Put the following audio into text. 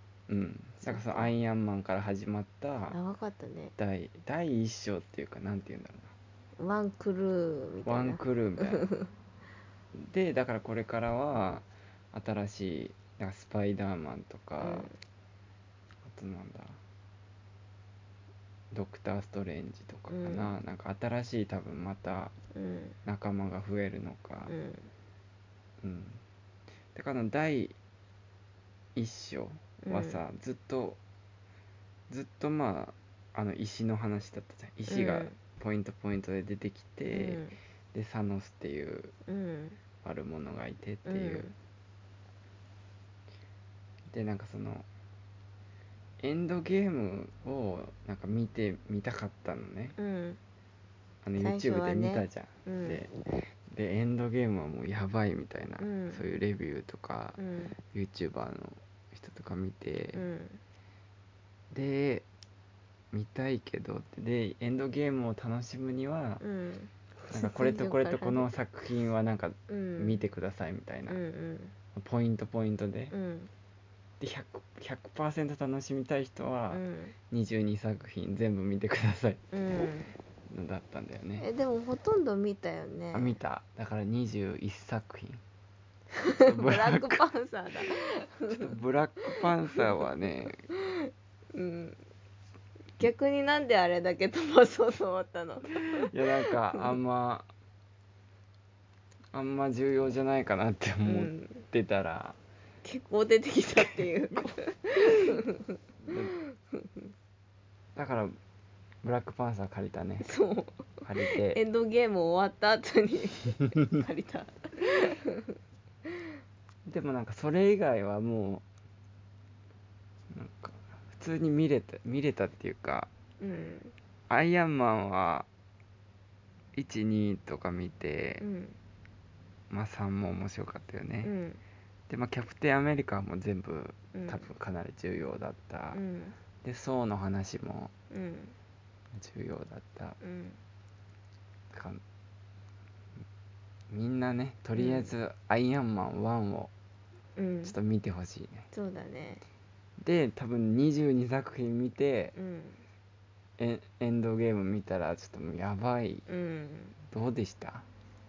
うんなんかそのアイアンマンから始まった長かったね第第一章っていうかなんて言うんだろワンクルーみうなたワいンなクルーみたいな でだからこれからは新しいなんかスパイダーマンとか、うんあとなんだドクター・ストレンジとかかな、なんか新しい多分またうん仲間が増えるのかう、んうん、だからあの第一章うんはさ、ずっとずっとまああの石の話だったじゃん石がポイントポイントで出てきうて、んでサノスっていううん悪者がいてってういう、んでなんかそのエンドゲームをなんか見てみたかったのねうんあの最初 YouTube はでね見たじゃん、うんででエンドゲームはもうやばいみたいな、うんそういうレビューとか、うん YouTuber の人とか見て、うんで見たいけどってでエンドゲームを楽しむには、うんなんかこれとこれとこの作品はなんかうん見てくださいみたいな、うんポイントポイントでうんうんで 100%, 100楽しみたい人はうん22作品全部見てくださいうんのだったんだよえねでもほとんど見たよねあ見ただから21作品 ブラックパンサーだちょっとブラックパンサーはねうん逆になんであれだけ飛ばそうと思ったのいやなんかあん まあんま重要じゃないかなってう思っんてたら、結構出てきたっていうだからブラックパンサー借りたねそう借りエてンドゲーム終わった後 に借りたでもなんかそれ以外はもうなんか普通に見れた見れたっていうかうんアイアンマンは12とか見て、うんまあ3も面白かったようね、んでまあキャプテンアメリカも全部うん多分かなり重要だった、うんでソーの話もうん重要だったうんかみんなねとりあえず「アイアンマン1」をうんちょっと見てほしいね、そうだねで多分22作品見てうんエンエンドゲーム見たらちょっともうやばいうんどうでした